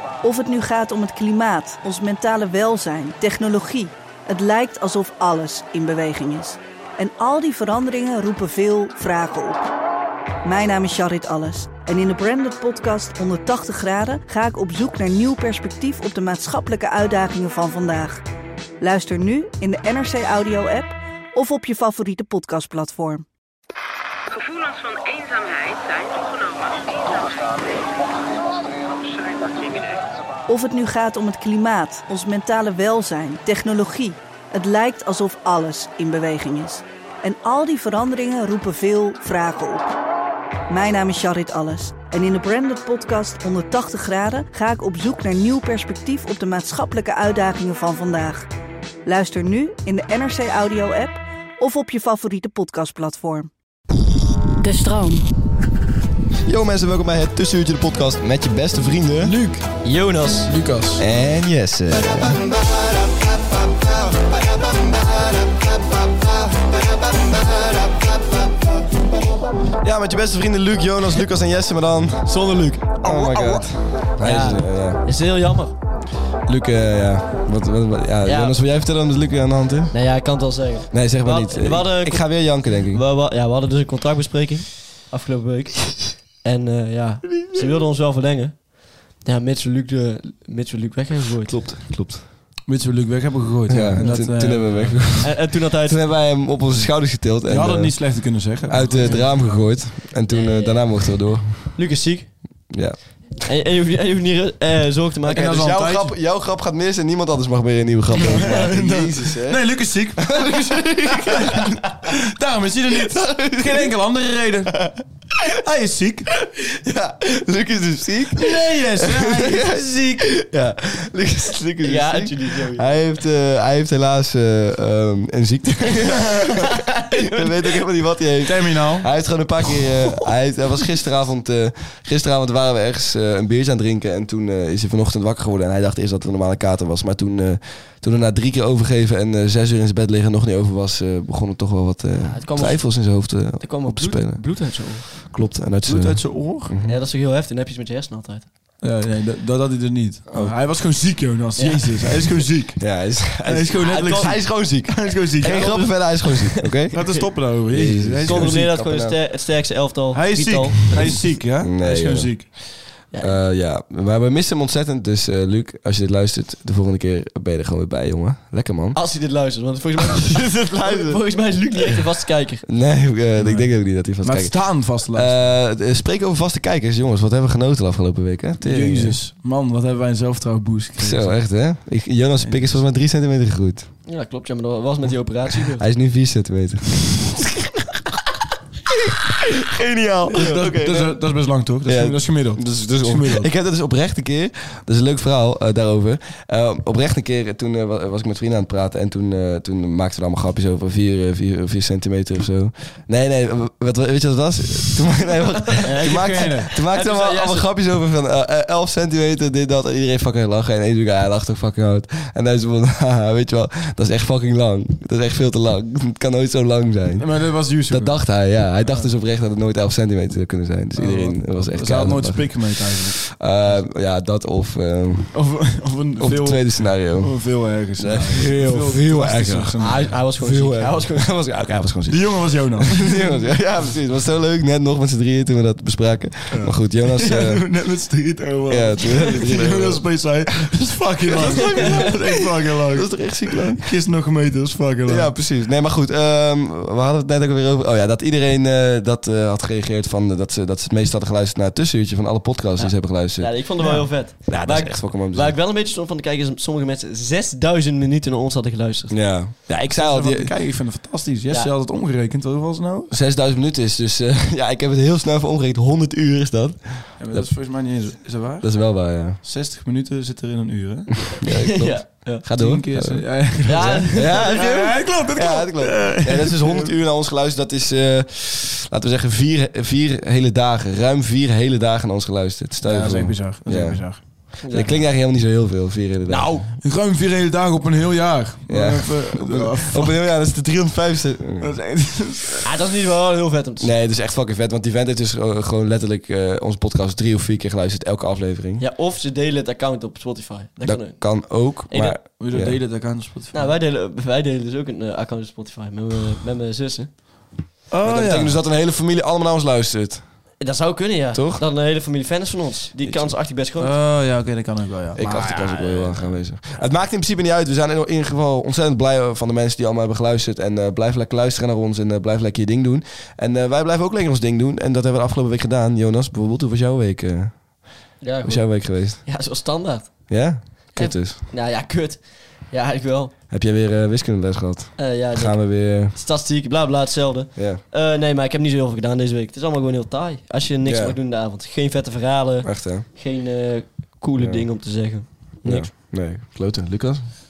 Of het nu gaat om het klimaat, ons mentale welzijn, technologie. Het lijkt alsof alles in beweging is. En al die veranderingen roepen veel vragen op. Mijn naam is Charit Alles. En in de Branded Podcast 180 graden ga ik op zoek naar nieuw perspectief op de maatschappelijke uitdagingen van vandaag. Luister nu in de NRC Audio app of op je favoriete podcastplatform. Gevoelens van eenzaamheid zijn toegenomen. Of het nu gaat om het klimaat, ons mentale welzijn, technologie. Het lijkt alsof alles in beweging is. En al die veranderingen roepen veel vragen op. Mijn naam is Charit Alles. En in de Branded Podcast 180 graden ga ik op zoek naar nieuw perspectief op de maatschappelijke uitdagingen van vandaag. Luister nu in de NRC Audio app of op je favoriete podcastplatform. De stroom. Yo mensen, welkom bij het Tussenuurtje de podcast met je beste vrienden... Luc, Jonas Lucas. en Jesse. Ja, met je beste vrienden Luc, Jonas, Lucas en Jesse, maar dan zonder Luc. Oh my god. Hij is, eh, ja. Is heel jammer. Luc, eh, ja. Wat, wat, wat- ja. Ja. Jonas, wil jij vertellen wat Luc aan de hand is? Nee, ja, ik kan het wel zeggen. Nee, zeg maar Wat- niet. Eh, wat, eh, ik ga weer janken, denk ik. We, we- ja, we hadden dus een contractbespreking afgelopen week. En eh, ja, ze wilden ons wel verlengen. Ja, mits we Luc, de, mits we Luc weg hebben gegooid. Klopt, klopt. Mits we Luc weg hebben gegooid. Ja, en Dat, toen, eh, toen hebben we weg. En, en toen had hij... Toen hebben wij hem op onze schouders getild. je en, had het eh, niet slechter kunnen zeggen. uit eh, het raam gegooid. En toen, eh, daarna mochten we door. Luc is ziek. Ja. En, en je hoeft niet, en je hoeft niet eh, zorgen te maken. Oké, dat is al een tijdje. Dus jouw grap gaat mis en niemand anders mag meer een nieuwe grap doen. Jezus, hè? Nee, Luc is ziek. Daarom is hij er niet. Geen enkele andere reden. Hij is ziek. Ja, Luc is dus ziek. Nee, yes. Hij is dus ziek. Ja, Luc is, Luc is dus Ja, ziek. had je niet, ja, ja. Hij heeft, eh, hij heeft helaas eh, ehm, een ziekte. Ik weet ook helemaal niet wat hij heeft. Terminaal. Hij heeft gewoon een paar keer. eh, hij, heeft- hij was gisteravond. eh, gisteravond waren we ergens eh, een biertje aan het drinken. En toen eh, is hij vanochtend wakker geworden. En hij dacht eerst dat er een normale kater was. Maar toen, eh toen er na drie keer overgeven en eh, zes uur in zijn bed liggen nog niet over was, eh begonnen toch wel wat eh, het kwam twijfels in zijn hoofd eh, Er kwam op op te bloed, spelen. bloed uit zo. Klopt. En uit Bloed zijn- uit zijn oor? Ja, dat is toch heel heftig. Dan heb je iets met je hersenen altijd. Ja, nee, dat, dat had hij er niet. Oh. Hij was gewoon ziek, Jonas. Ja. Jezus, hij is gewoon ziek. Ja, hij is, Hij is gewoon letterlijk ziek. hij is gewoon ziek. Hij is gewoon ziek. Geen Hij- grappen verder, hij is gewoon ziek. Oké? Laten we stoppen daarover. Jezus. Jezus. Hij is Kom Zonder gewoon op neer. meer dat gewoon ziek. het, kappen ster- het sterkste elftal. Hij is drietal. ziek. Hij is ziek, ja? Nee, Hij is gewoon joh. ziek. Eh, ja, maar we missen hem ontzettend. Dus eh, Luc, als je dit luistert, de volgende keer ben je er gewoon weer bij, jongen. Lekker man. Als hij dit luistert. Want volgens mij, volgens mij is Luc niet echt een vaste kijker. Nee, eh, ik denk ook niet dat hij van Maar het het kijken. staan vast te luisteren. Eh, eh, spreek over vaste kijkers, jongens. Wat hebben we genoten de afgelopen week, hè? Tering, Jezus. Man, wat hebben wij een zelfvertrouwenboost eh. gekregen. Zo, echt, hè? Ik, Jonas' pik is volgens mij 3 centimeter gegroeid. Ja, klopt. Ja, maar dat was met die operatie. Hij is nu 4 centimeter. Geniaal. Dat, dat, is, dat is best lang toch? Dat is, Ja. dat is gemiddeld. Dus, dus is om- gemiddeld. ik heb dat dus oprecht een keer. Dat is een leuk verhaal eh, daarover. Eh, oprecht een keer, eh, toen eh, wa- was ik met vrienden aan het praten. En toen, eh, toen maakten we allemaal grapjes over 4 vier, vier centimeter of zo. Nee, nee, wat, weet je wat het was? Toen, ma- nee, wacht. toen maakten toen maakten we allemaal, zei jij allemaal zo- grapjes over van eh, eh, 11 centimeter, dit, dat. En iedereen fucking lachen. En één doet, ja, hij lacht ook fucking hard. En hij zei van, haha, weet je wel, dat is echt fucking lang. Dat is echt veel te lang. Het kan nooit zo lang zijn. Nee, maar dat was Yusuf. Dat dacht hij, ja. Hij dacht dus oprecht dat het nooit 11 centimeter zou kunnen zijn. Dus iedereen was echt Oh. Ze had keihard nooit aan het lachen. spik gemeten eigenlijk. Eh, ja, dat of, eh, Of, of een of veel, het tweede scenario. of een veel ergens. Nee, heel, Veel veel dus drastischer erger. scenario. Hij, hij was gewoon ziek. Hij was gewoon Hij was, ja, oké, hij was gewoon ziek. Die jongen was Jonas. ja, precies. Het was zo leuk, net nog met z'n drieën toen we dat bespraken. Maar goed, Jonas... eh, Net met Street over. ja, toen- Die Jonas opeens zei, dat is fucking lang. Dat is echt fucking dat is lang. toch echt ziek lang? Gisteren nog gemeten, dat is fucking lang. Ja, precies. Nee, maar goed. ehm, we hadden het net ook weer over... Oh ja, dat iedereen eh, dat eh, had gereageerd van... eh, dat, ze, dat ze het meest hadden geluisterd naar het tussenuurtje van alle podcasts die ze hebben Ja, geluisterd. ik vond het wel heel vet. Ja, dat waar, is ik, echt fucking mooi om te waar zien. ik wel een beetje stond van te kijken is dat sommige mensen 6000 minuten naar ons hadden geluisterd. Ja. ja, ik zei al... Van, Die, Kijk, ik vind het fantastisch. Jesse Ja. had het omgerekend. Hoeveel was het nou? 6000 minuten is dus... eh, ja, ik heb het heel snel voor omgerekend. 100 uur is dat. Ja, maar dat is volgens mij niet eens... Is dat waar? Dat is wel waar, ja. 60 minuten zit er in een uur, hè? Ja, klopt. ja, ja. Ga door. Tien keer... zo- Ja, ja. Ja, Ja, heb je hem? Ah. Ja, klopt, dat Ja, dat klopt. Ja, dat is dus 100 uur naar ons geluisterd. Dat is, eh, laten we zeggen, vier, vier hele dagen. Ruim vier hele dagen naar ons geluisterd. Stel je Ja, dat is voor. echt bizar. Dat is Ja. echt bizar. Dat klinkt eigenlijk helemaal niet zo heel veel, vier hele dagen. Nou, ruim vier hele dagen op een heel jaar. Ja. Maar even- ja, f- Op een heel jaar, Oh, dat is de 350. eh, Nou, dat is echt- Ah, dat is niet wel heel vet om te zien. Nee, het is echt fucking vet. Want die vent heeft dus eh, gewoon letterlijk eh, onze podcast drie of vier keer geluisterd. Elke aflevering. Ja, of ze delen het account op Spotify. Dat kan dat ook. kan ook. Ik Maar Hoe je Ja. dat deed, dat aan de Spotify. Nou, wij delen, wij delen dus ook een eh, account op Spotify met mijn- met mijn zussen. dat oh betekent ja. dus dat een hele familie allemaal naar ons luistert. Dat zou kunnen, ja. Toch? Ah, Dat een hele familie fans van ons. Die kans acht die best groot. Oh ja, oké, dat kan ook wel, ja. Ik Maar acht die ja, kans ook wel heel erg aanwezig. Het maakt in principe niet uit. We zijn in ieder geval ontzettend blij eh, van de mensen die allemaal hebben geluisterd. En eh, blijf lekker luisteren naar ons en eh, blijf lekker je ding doen. En eh, wij blijven ook lekker ons ding doen. En dat hebben we de afgelopen week gedaan. Jonas, bijvoorbeeld, hoe was jouw week, eh, hoe ja, was goed. jouw week geweest? ja, zo standaard. Ja? Kut dus. Nou ja, kut. Ja, eigenlijk wel. Heb jij weer eh wiskundeles gehad? Eh, ja, Gaan we weer... statistiek, bla bla, hetzelfde. Ja, Eh, nee, maar ik heb niet zo heel veel gedaan deze week. Het is allemaal gewoon heel taai. Als je niks Ja. mag doen in de avond. Geen vette verhalen, echt hè? geen eh, coole Ja. dingen om te zeggen. Ja. Niks. Nee, kloten. Lucas?